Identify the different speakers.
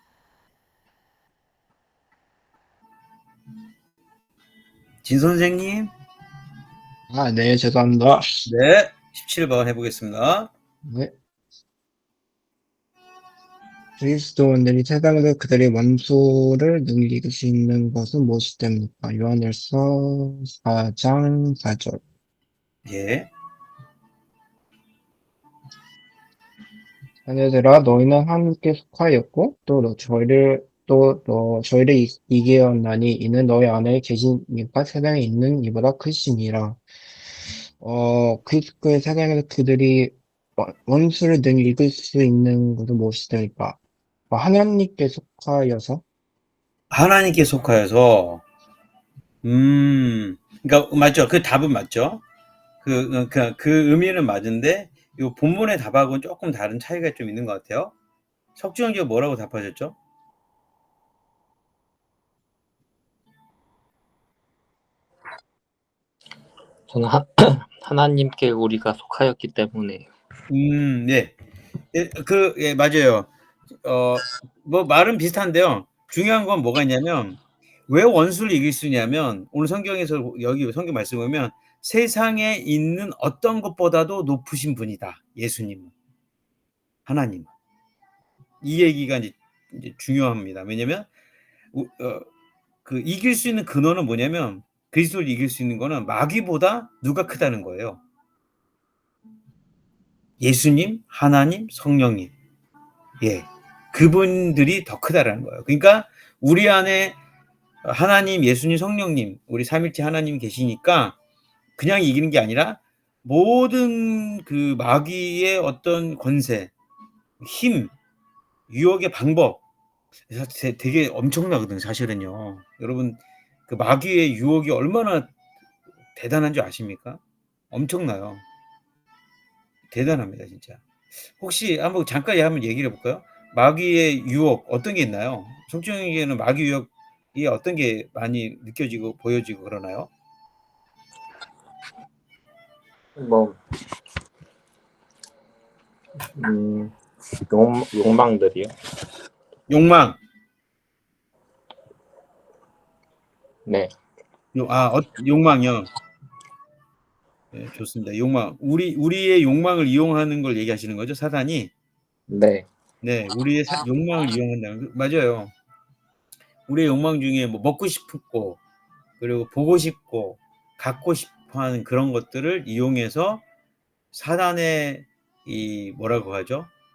Speaker 1: 진 선생님,
Speaker 2: 아, 네, 죄송합니다.
Speaker 1: 네, 17번 해보겠습니다.
Speaker 2: 네. 그리스도인들이 세상에서 그들의 원수를 능히 수 있는 것은 무엇이 됩니까? 요한일서 4장 4절.
Speaker 1: 예,
Speaker 2: 자녀들아 너희는 하나님께 속하였고 또 너, 저희를 또 너, 저희를 이- 이기었나니 이는 너희 안에 계시니까 세상에 있는 이보다 크시니라. 어, 그리스도의 세상에서 그들이 원- 원수를 능히 이길 수 있는 것은 무엇이 됩니까? 어, 하나님께 속하여서
Speaker 1: 하나님께 속하여서, 음, 그러니까 맞죠. 그 답은 맞죠. 그, 그, 그 의미는 맞은데, 이 본문의 답하고는 조금 다른 차이가 좀 있는 것 같아요. 석주형제가 뭐라고 답하셨죠?
Speaker 3: 저는 하, 하나님께 우리가 속하였기 때문에
Speaker 1: 음, 네. 예, 그, 예, 맞아요. 어, 뭐, 말은 비슷한데요. 중요한 건 뭐가 있냐면, 왜 원수를 이길 수 있냐면, 오늘 성경에서, 여기 성경 말씀 보면, 세상에 있는 어떤 것보다도 높으신 분이다. 예수님은. 하나님. 이 얘기가 이제, 이제 중요합니다. 왜냐면, 우- 어, 그 이길 수 있는 근원은 뭐냐면, 그리스도를 이길 수 있는 거는 마귀보다 누가 크다는 거예요. 예수님, 하나님, 성령님. 예. 그분들이 더 크다라는 거예요. 그러니까 우리 안에 하나님, 예수님, 성령님, 우리 삼일체 하나님이 계시니까 그냥 이기는 게 아니라 모든 그 마귀의 어떤 권세, 힘, 유혹의 방법 되- 되게 엄청나거든요, 사실은요. 여러분 그 마귀의 유혹이 얼마나 대단한 줄 아십니까? 엄청나요. 대단합니다, 진짜. 혹시 한번 잠깐 한번 얘기를 해볼까요? 마귀의 유혹 어떤 게 있나요? 성중에게는 마귀 유혹이 어떤 게 많이 느껴지고 보여지고 그러나요?
Speaker 3: 뭐 음, 욕, 욕망들이요.
Speaker 1: 욕망.
Speaker 3: 네,
Speaker 1: 요- 아, 어, 욕망이요. 네, 좋습니다. 욕망. 우리 우리의 욕망을 이용하는 걸 얘기하시는 거죠, 사단이?
Speaker 3: 네,
Speaker 1: 네, 우리의 사- 욕망을 이용한다는 거 맞아요. 우리의 욕망 중에 뭐 먹고 싶고 그리고 보고 싶고 갖고 싶어하는 그런 것들을 이용해서 사단의 이 뭐라고 하죠?